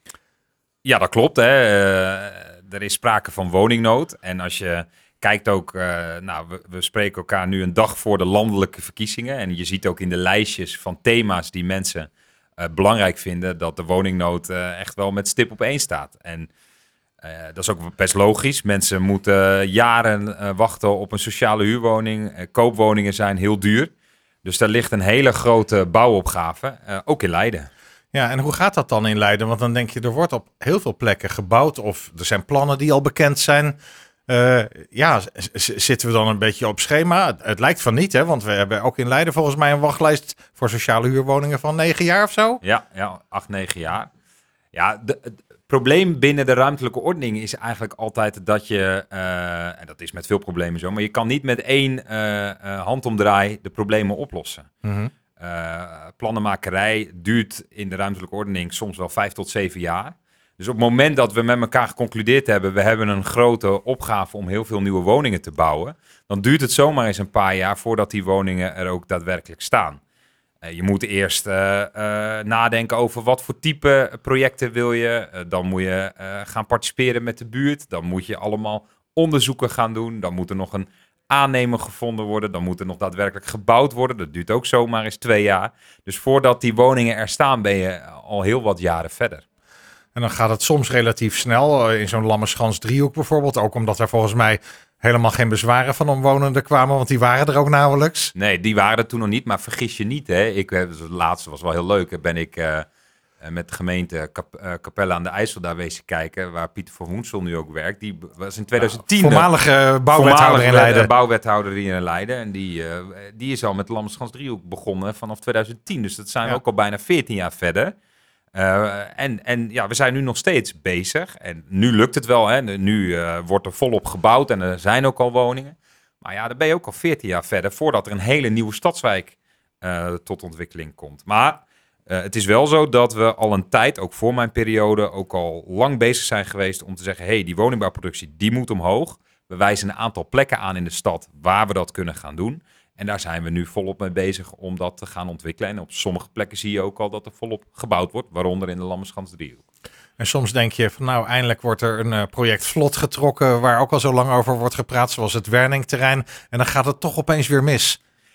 Ja, dat klopt. Hè. Uh, er is sprake van woningnood. En als je kijkt ook, uh, nou, we, we, spreken elkaar nu een dag voor de landelijke verkiezingen. En je ziet ook in de lijstjes van thema's die mensen belangrijk vinden, dat de woningnood echt wel met stip op één staat. En uh, dat is ook best logisch. Mensen moeten jaren uh, wachten op een sociale huurwoning. Uh, koopwoningen zijn heel duur. Dus daar ligt een hele grote bouwopgave, ook in Leiden. Ja, en hoe gaat dat dan in Leiden? Want dan denk je, er wordt op heel veel plekken gebouwd of er zijn plannen die al bekend zijn. ja, zitten we dan een beetje op schema? Het, het, lijkt van niet, hè? Want we hebben ook in Leiden volgens mij een wachtlijst voor sociale huurwoningen van negen jaar of zo. Ja, ja acht, negen jaar. Ja, de, probleem binnen de ruimtelijke ordening is eigenlijk altijd dat je, uh, en dat is met veel problemen zo, maar je kan niet met één uh, uh, handomdraai de problemen oplossen. Mm plannenmakerij duurt in de ruimtelijke ordening soms wel vijf tot zeven jaar. Dus op het moment dat we met elkaar geconcludeerd hebben, we hebben een grote opgave om heel veel nieuwe woningen te bouwen, dan duurt het zomaar eens een paar jaar voordat die woningen er ook daadwerkelijk staan. Eh, je moet eerst uh, uh, nadenken over wat voor type projecten wil je. dan moet je gaan participeren met de buurt. Dan moet je allemaal onderzoeken gaan doen. Dan moet er nog een aannemer gevonden worden. Dan moet er nog daadwerkelijk gebouwd worden. Dat duurt ook zomaar eens twee jaar. Dus voordat die woningen er staan, ben je al heel wat jaren verder. En dan gaat het soms relatief snel. In zo'n Lammerschans driehoek bijvoorbeeld. Ook omdat er volgens mij helemaal geen bezwaren van omwonenden kwamen, want die waren er ook nauwelijks. Nee, die waren er toen nog niet, maar vergis je niet. Hè. Ik, het eh, laatste was wel heel leuk. Ben ik uh, met de gemeente uh, Capelle aan de IJssel daar wezen kijken, waar Pieter van Woensel nu ook werkt. Die was in 2010 ja, voormalige bouwwethouder in Leiden. bouwwethouder hier in Leiden. En die, uh, die is al met Lammerschans driehoek begonnen vanaf 2010. Dus dat zijn we ook al bijna 14 jaar verder. Uh, en, en ja, we zijn nu nog steeds bezig. En nu lukt het wel. Hè. Nu uh, wordt er volop gebouwd en er zijn ook al woningen. Maar ja, dan ben je ook al 14 jaar verder voordat er een hele nieuwe stadswijk uh, tot ontwikkeling komt. Maar het is wel zo dat we al een tijd, ook voor mijn periode, ook al lang bezig zijn geweest om te zeggen: hey, die woningbouwproductie die moet omhoog. We wijzen een aantal plekken aan in de stad waar we dat kunnen gaan doen. En daar zijn we nu volop mee bezig om dat te gaan ontwikkelen. En op sommige plekken zie je ook al dat er volop gebouwd wordt, waaronder in de Lammerschans driehoek. En soms denk je van nou, eindelijk wordt er een uh, project vlot getrokken waar ook al zo lang over wordt gepraat, zoals het Werningterrein. En dan gaat het toch opeens weer mis.